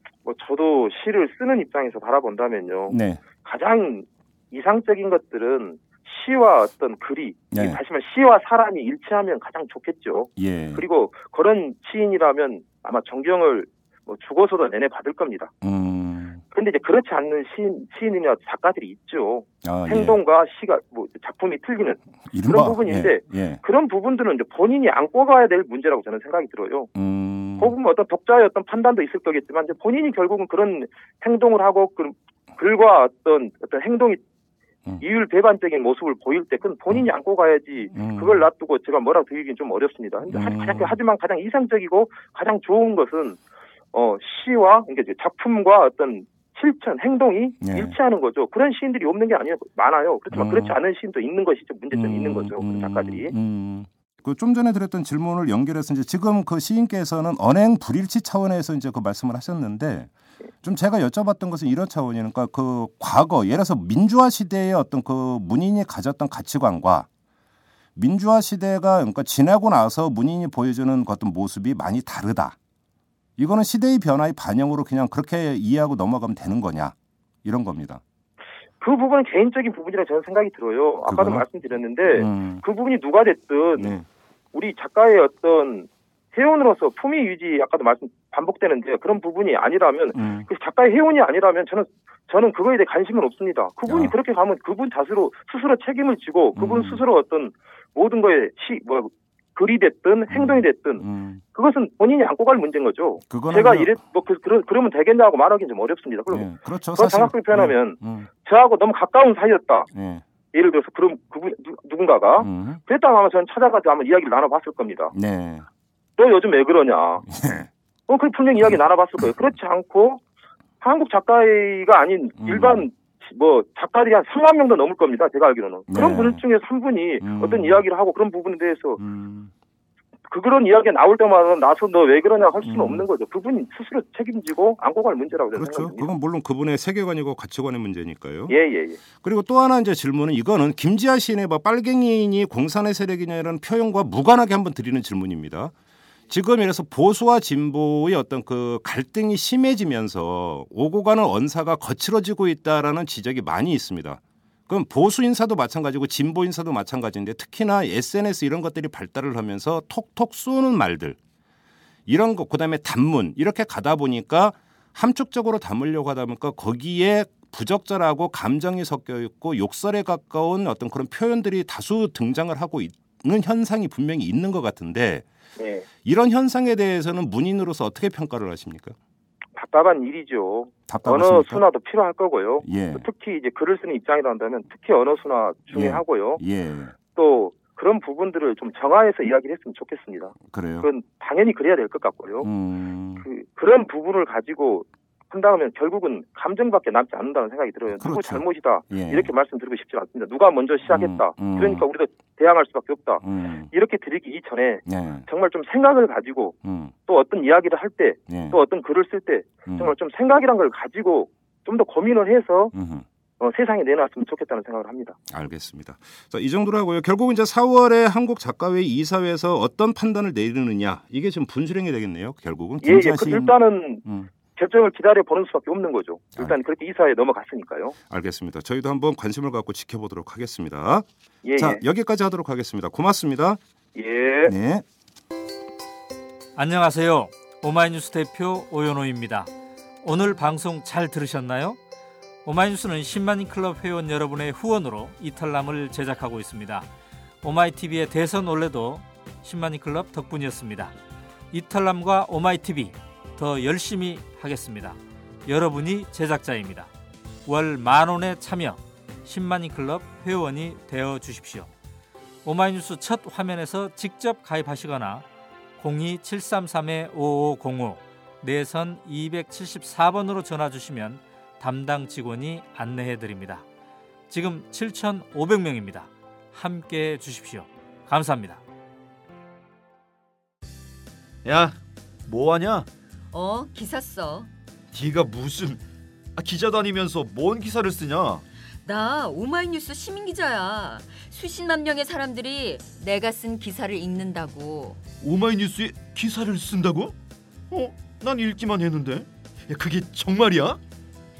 뭐 저도 시를 쓰는 입장에서 바라본다면요. 네. 가장 이상적인 것들은 시와 어떤 글이 네. 다시 말해 시와 사람이 일치하면 가장 좋겠죠. 예. 그리고 그런 시인이라면 아마 존경을 뭐 죽어서도 내내 받을 겁니다. 음. 근데 이제 그렇지 않는 시인, 시인이나 작가들이 있죠. 아, 예. 행동과 시가 뭐 작품이 틀리는 이른바- 그런 부분인데 예. 예. 그런 부분들은 이제 본인이 안고 가야 될 문제라고 저는 생각이 들어요. 음. 그 부분 어떤 독자의 어떤 판단도 있을 거겠지만 이제 본인이 결국은 그런 행동을 하고 그 글과 어떤 어떤 행동이 음. 이율 배반적인 모습을 보일 때 그건 본인이 안고 가야지 음. 그걸 놔두고 제가 뭐라고 드리긴 좀 어렵습니다. 음. 가장, 하지만 가장 이상적이고 가장 좋은 것은 어 시와 그러니까 작품과 어떤 실천 행동이 예. 일치하는 거죠. 그런 시인들이 없는 게 아니에요. 많아요. 그렇지만 음. 그렇지 않은 시인도 있는 것이죠. 문제점이 있는 거죠. 음, 작가들이. 음. 그좀 전에 드렸던 질문을 연결해서 이제 지금 그 시인께서는 언행 불일치 차원에서 이제 그 말씀을 하셨는데 좀 제가 여쭤봤던 것은 이런 차원이에요. 그러니까 그 과거 예를 들어서 민주화 시대의 어떤 그 문인이 가졌던 가치관과 민주화 시대가 그러니까 지나고 나서 문인이 보여주는 그 어떤 모습이 많이 다르다. 이거는 시대의 변화의 반영으로 그냥 그렇게 이해하고 넘어가면 되는 거냐 이런 겁니다. 그 부분은 개인적인 부분이라 저는 생각이 들어요. 아까도 그거는? 말씀드렸는데 음. 그 부분이 누가 됐든 네. 우리 작가의 어떤 회원으로서 품위 유지 아까도 말씀 반복되는데 그런 부분이 아니라면 음. 그 작가의 회원이 아니라면 저는 저는 그거에 대해 관심은 없습니다. 그분이 아. 그렇게 가면 그분 자스로 스스로 책임을 지고 그분 음. 스스로 어떤 모든 거에 시 뭐 글이 됐든 행동이 됐든 음. 그것은 본인이 안고 갈 문제인 거죠. 제가 그- 이래 뭐 그, 그, 그러면 되겠냐고 말하기는 좀 어렵습니다. 그럼 예, 그렇죠. 그거 정확하게 표현하면 음, 저하고 너무 가까운 사이였다. 음, 예를 들어서 그럼 그분 누, 누군가가 예, 음, 그랬다면 아마 저는 찾아가서 한번 이야기를 나눠봤을 겁니다. 네. 너 요즘 왜 그러냐? 예. 어, 그 분명히 이야기 나눠봤을 거예요. 그렇지 않고 한국 작가가 아닌 음. 일반 뭐 작가들이 한 3만 명도 넘을 겁니다. 제가 알기로는 네. 그런 분들 중에서 한 분이 음. 어떤 이야기를 하고 그런 부분에 대해서 음, 그 그런 이야기가 나올 때마다 나서 너 왜 그러냐 할 수는 음. 없는 거죠. 그분이 스스로 책임지고 안고 갈 문제라고 저는 그렇죠. 생각합니다. 그건 물론 그분의 세계관이고 가치관의 문제니까요. 예, 예, 예. 그리고 또 하나 이제 질문은 이거는 김지아 시인의 뭐 빨갱이인이 공산의 세력이냐 이런 표현과 무관하게 한번 드리는 질문입니다. 지금 이래서 보수와 진보의 어떤 그 갈등이 심해지면서 오고 가는 언사가 거칠어지고 있다라는 지적이 많이 있습니다. 그럼 보수 인사도 마찬가지고 진보 인사도 마찬가지인데 특히나 SNS 이런 것들이 발달을 하면서 톡톡 쏘는 말들 이런 거 그다음에 단문 이렇게 가다 보니까 함축적으로 담으려고 하다 보니까 거기에 부적절하고 감정이 섞여 있고 욕설에 가까운 어떤 그런 표현들이 다수 등장을 하고 있는 현상이 분명히 있는 것 같은데 네. 이런 현상에 대해서는 문인으로서 어떻게 평가를 하십니까? 답답한 일이죠. 언어 답답하십니까? 순화도 필요할 거고요. 예. 특히 이제 글을 쓰는 입장이라 한다면 특히 언어 순화 중요하고요. 예. 또 그런 부분들을 좀 정화해서 이야기를 했으면 좋겠습니다. 그래요. 그건 당연히 그래야 될 것 같고요. 음. 그, 그런 부분을 가지고 한다면 결국은 감정밖에 남지 않는다는 생각이 들어요. 누구 그렇죠. 잘못이다. 예. 이렇게 말씀드리고 싶지 않습니다. 누가 먼저 시작했다. 음, 음. 그러니까 우리도 대항할 수밖에 없다. 음. 이렇게 드리기 이전에 예. 정말 좀 생각을 가지고 음. 또 어떤 이야기를 할 때또 예. 어떤 글을 쓸때 음. 정말 좀 생각이란 걸 가지고 좀 더 고민을 해서. 어, 세상에 내놨으면 좋겠다는 생각을 합니다. 알겠습니다. 자, 이 정도로 하고요. 결국 이제 4월에 한국 작가회 이사회에서 어떤 판단을 내리느냐 이게 지금 분수령이 되겠네요. 결국은 예, 예. 그 일단은 음, 결정을 기다려 보는 수밖에 없는 거죠. 일단 그렇게 이사에 넘어갔으니까요. 알겠습니다. 저희도 한번 관심을 갖고 지켜보도록 하겠습니다. 예, 자, 여기까지 하도록 하겠습니다. 고맙습니다. 예. 예. 네. 안녕하세요. 오마이뉴스 대표 오연호입니다. 오늘 방송 잘 들으셨나요? 오마이뉴스는 10만인 클럽 회원 여러분의 후원으로 이탈남을 제작하고 있습니다. 오마이TV의 대선 올레도 10만인 클럽 덕분이었습니다. 이탈남과 오마이TV 더 열심히 하겠습니다. 여러분이 제작자입니다. 월 만원에 참여 10만인 클럽 회원이 되어 주십시오. 오마이뉴스 첫 화면에서 직접 가입하시거나 02-733-5505 내선 274번으로 전화 주시면 담당 직원이 안내해 드립니다. 지금 7,500명입니다. 함께 해 주십시오. 감사합니다. 야, 뭐 하냐? 어, 기사 써. 네가 무슨 아, 기자 다니면서 뭔 기사를 쓰냐? 나 오마이뉴스 시민 기자야. 수십만 명의 사람들이 내가 쓴 기사를 읽는다고. 오마이뉴스에 기사를 쓴다고? 어, 난 읽기만 했는데. 야, 그게 정말이야?